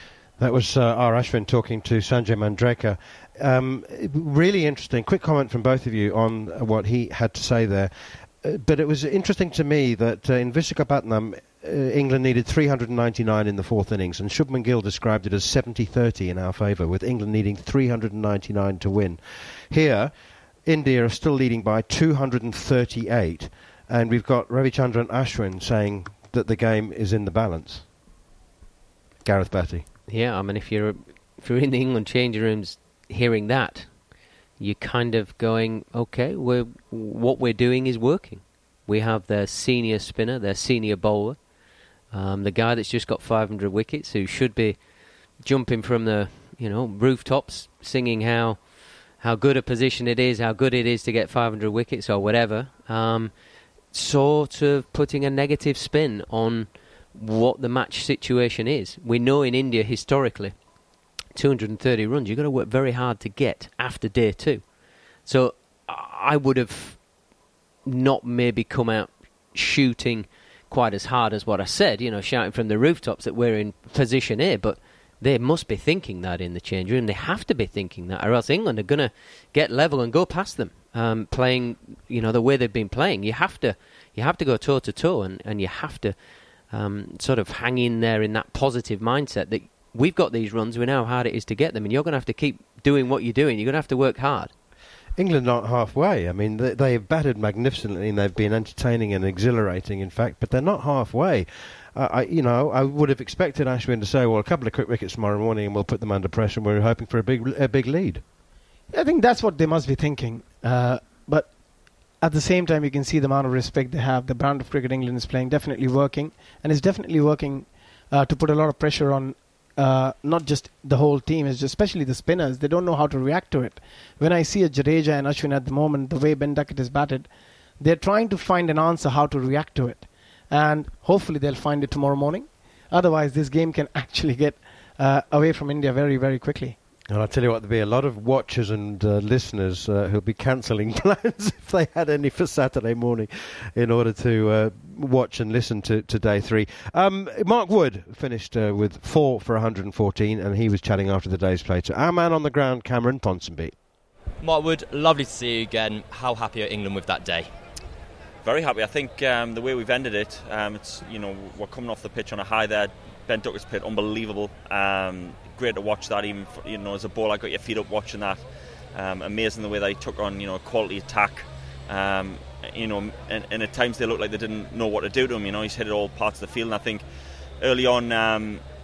That was uh, R. Ashwin talking to Sanjay Manjrekar. Um, really interesting. Quick comment from both of you on what he had to say there. Uh, but it was interesting to me that uh, in Visakhapatnam, uh, England needed 399 in the fourth innings, and Shubman Gill described it as 70-30 in our favour, with England needing 399 to win. Here, India are still leading by 238, and we've got Ravichandran Ashwin saying that the game is in the balance. Gareth Batty. Yeah, I mean, if you're if you're in the England changing rooms hearing that, you're kind of going, okay, we're, what we're doing is working. We have their senior spinner, their senior bowler, um, the guy that's just got 500 wickets, who should be jumping from the you know rooftops, singing how how good a position it is, how good it is to get 500 wickets or whatever. Um, sort of putting a negative spin on what the match situation is. We know in India historically, 230 runs, you've got to work very hard to get after day two. So I would have not maybe come out shooting quite as hard as what I said, you know, shouting from the rooftops that we're in position A, but they must be thinking that in the change room. They have to be thinking that, or else England are going to get level and go past them. Um, playing, you know, the way they've been playing, you have to, you have to go toe to toe, and and you have to um, sort of hang in there in that positive mindset that we've got these runs, we know how hard it is to get them, and you're going to have to keep doing what you're doing. You're going to have to work hard. England aren't halfway. I mean, they, they've batted magnificently and they've been entertaining and exhilarating, in fact, but they're not halfway. Uh, I, you know, I would have expected Ashwin to say, "Well, a couple of quick wickets tomorrow morning, and we'll put them under pressure." and We're hoping for a big, a big lead. I think that's what they must be thinking. Uh, but at the same time, you can see the amount of respect they have. The brand of cricket England is playing definitely working, and it's definitely working uh, to put a lot of pressure on uh, not just the whole team, it's just especially the spinners. They don't know how to react to it. When I see a Jadeja and Ashwin at the moment, the way Ben Duckett is batted, they're trying to find an answer how to react to it. And hopefully they'll find it tomorrow morning. Otherwise, this game can actually get uh, away from India very, very quickly. And I'll tell you what, there'll be a lot of watchers and uh, listeners uh, who'll be cancelling plans if they had any for Saturday morning in order to uh, watch and listen to, to day three. Um, Mark Wood finished uh, with four for 114, and he was chatting after the day's play to our man on the ground, Cameron Ponsonby. Mark Wood, lovely to see you again. How happy are England with that day? Very happy. I think um, the way we've ended it, um, it's you know we're coming off the pitch on a high there. Ben Duckett's played unbelievable. Um, great to watch that. Even you know, as a ball, I got your feet up watching that. Um, amazing the way he took on you know quality attack. Um, you know, and, and, at times they looked like they didn't know what to do to him. You know, he's hit it all parts of the field. And I think early on, um,